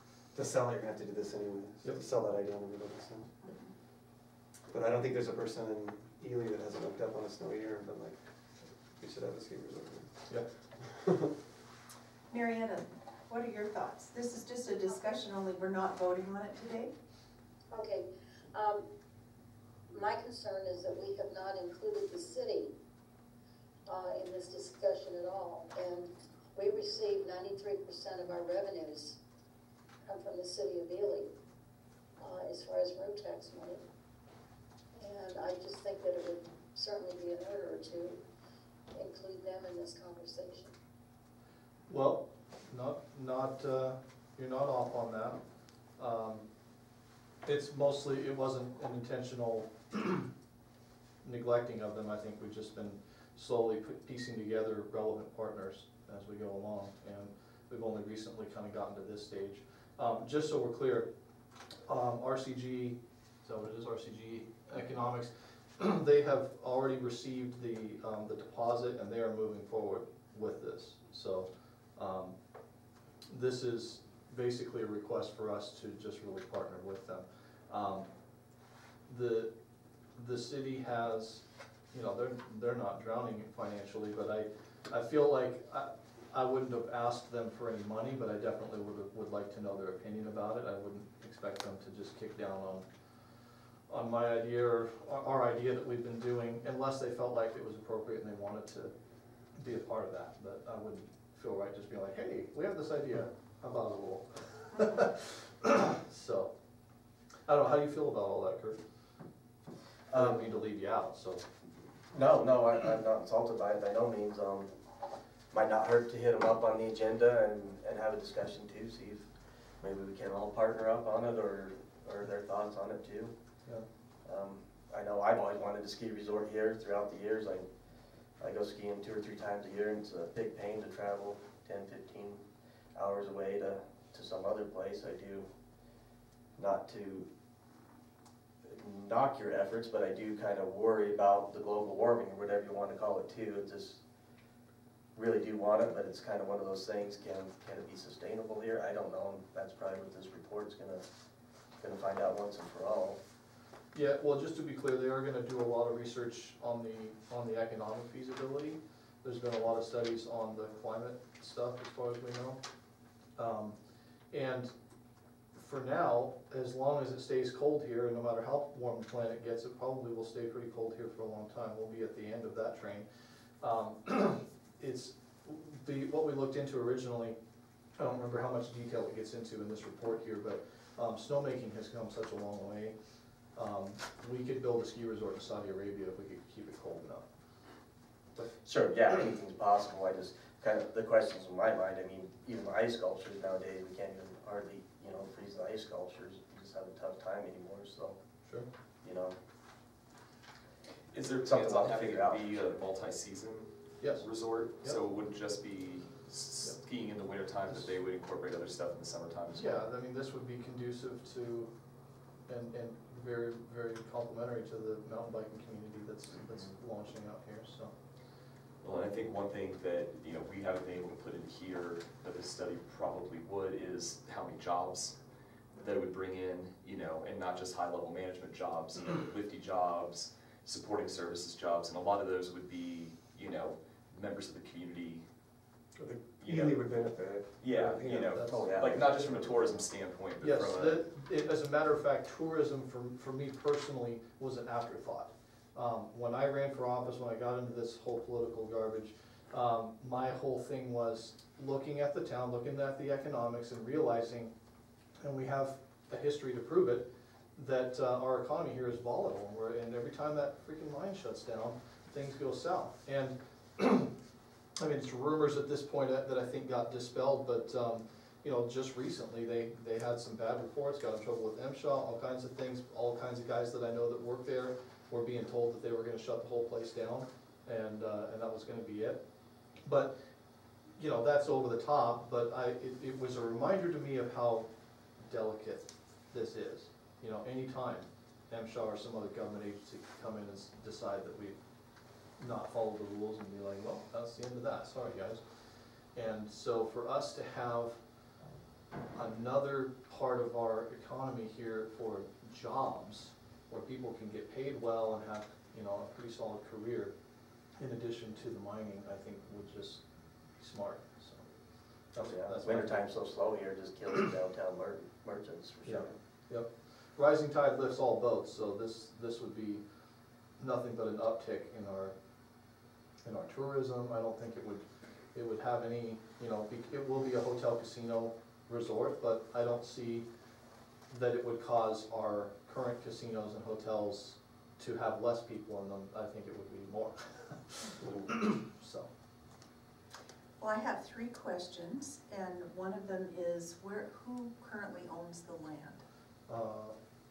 To sell it, you're gonna have to do this anyway, so to Yep. sell that idea on the this thing. But I don't think there's a person in Ely that hasn't looked up on a snowy year and been like, we should have a ski resort here. Yep. Marietta, what are your thoughts? This is just a discussion only, we're not voting on it today? Okay, um, my concern is that we have not included the city, uh, in this discussion at all. And we receive ninety-three percent of our revenues come from the city of Ely, uh, as far as road tax money. And I just think that it would certainly be in order to include them in this conversation. Well, not, not, uh, you're not off on that. Um, It's mostly, it wasn't an intentional neglecting of them, I think we've just been slowly piecing together relevant partners as we go along. And we've only recently kind of gotten to this stage. Um, just so we're clear, um, RCG, what it is, RCG Economics, they have already received the, um, the deposit and they are moving forward with this. So, um, this is basically a request for us to just really partner with them. Um, the, the city has, you know, they're, they're not drowning financially, but I, I feel like I, I wouldn't have asked them for any money, but I definitely would, would like to know their opinion about it. I wouldn't expect them to just kick down on, on my idea or our our idea that we've been doing, unless they felt like it was appropriate and they wanted to be a part of that. But I wouldn't feel right just being like, hey, we have this idea, how about a little? So, I don't know, how do you feel about all that, Kurt? I don't Um, mean to leave you out, so. No, no, I, I'm not insulted by it by no means, um, might not hurt to hit them up on the agenda and, and have a discussion too, see if maybe we can all partner up on it, or, or their thoughts on it too. Yeah. Um, I know I've always wanted a ski resort here throughout the years, I, I go skiing two or three times a year, and it's a big pain to travel 10, 15 hours away to, to some other place, I do, not to knock your efforts, but I do kind of worry about the global warming, or whatever you want to call it too, it just, really do want it, but it's kind of one of those things, can, can it be sustainable here? I don't know, that's probably what this report's gonna, gonna find out once and for all. Yeah, well, just to be clear, they are gonna do a lot of research on the, on the economic feasibility. There's been a lot of studies on the climate stuff, as far as we know. Um, and for now, as long as it stays cold here, and no matter how warm the planet gets, it probably will stay pretty cold here for a long time. We'll be at the end of that train. Um, it's, the, what we looked into originally, I don't remember how much detail it gets into in this report here, but, um, snowmaking has come such a long way. Um, we could build a ski resort in Saudi Arabia if we could keep it cold enough. Sure, yeah, anything's possible, I just, kind of, the questions in my mind, I mean, even the ice sculptures nowadays, we can't even hardly, you know, freeze the ice sculptures, we just have a tough time anymore, so, Sure. you know. Is there Something plans we'll on to having figure out. it be a multi-season Yes, resort? Yep. So it wouldn't just be skiing in the wintertime, but they would incorporate other stuff in the summertime as well? yeah, I mean, this would be conducive to, and, and very, very complimentary to the mountain biking community that's, that's mm-hmm. launching out here, so. Well, and I think one thing that, you know, we haven't been able to put in here, but this study probably would, is how many jobs that it would bring in, you know, and not just high-level management jobs, lifty jobs, supporting services jobs, and a lot of those would be, you know, members of the community, Ely know, would benefit. yeah, you know, like, not just from a tourism standpoint, but Yes, from a, it, as a matter of fact, tourism for, for me personally was an afterthought. Um, when I ran for office, when I got into this whole political garbage, um, my whole thing was looking at the town, looking at the economics and realizing, and we have a history to prove it, that, uh, our economy here is volatile, and and every time that freaking mine shuts down, things go south. And, I mean, it's rumors at this point that, I think got dispelled, but, um, you know, just recently, they, they had some bad reports, got in trouble with MSHA, all kinds of things, all kinds of guys that I know that work there were being told that they were gonna shut the whole place down, and, uh, and that was gonna be it. But, you know, that's over the top, but I, it, it was a reminder to me of how delicate this is. You know, anytime MSHA or some other government agency could come in and decide that we not follow the rules and be like, well, that's the end of that, sorry guys. And so for us to have another part of our economy here for jobs, where people can get paid well and have, you know, a pretty solid career, in addition to the mining, I think would just be smart, so. That's, Yeah, that's my- wintertime's so slow here, just kills the downtown mer- merchants for sure. Yep, rising tide lifts all boats, so this, this would be nothing but an uptick in our, in our tourism, I don't think it would, it would have any, you know, be- it will be a hotel casino resort, but I don't see that it would cause our current casinos and hotels to have less people in them, I think it would be more, so. Well, I have three questions, and one of them is where, who currently owns the land? Uh,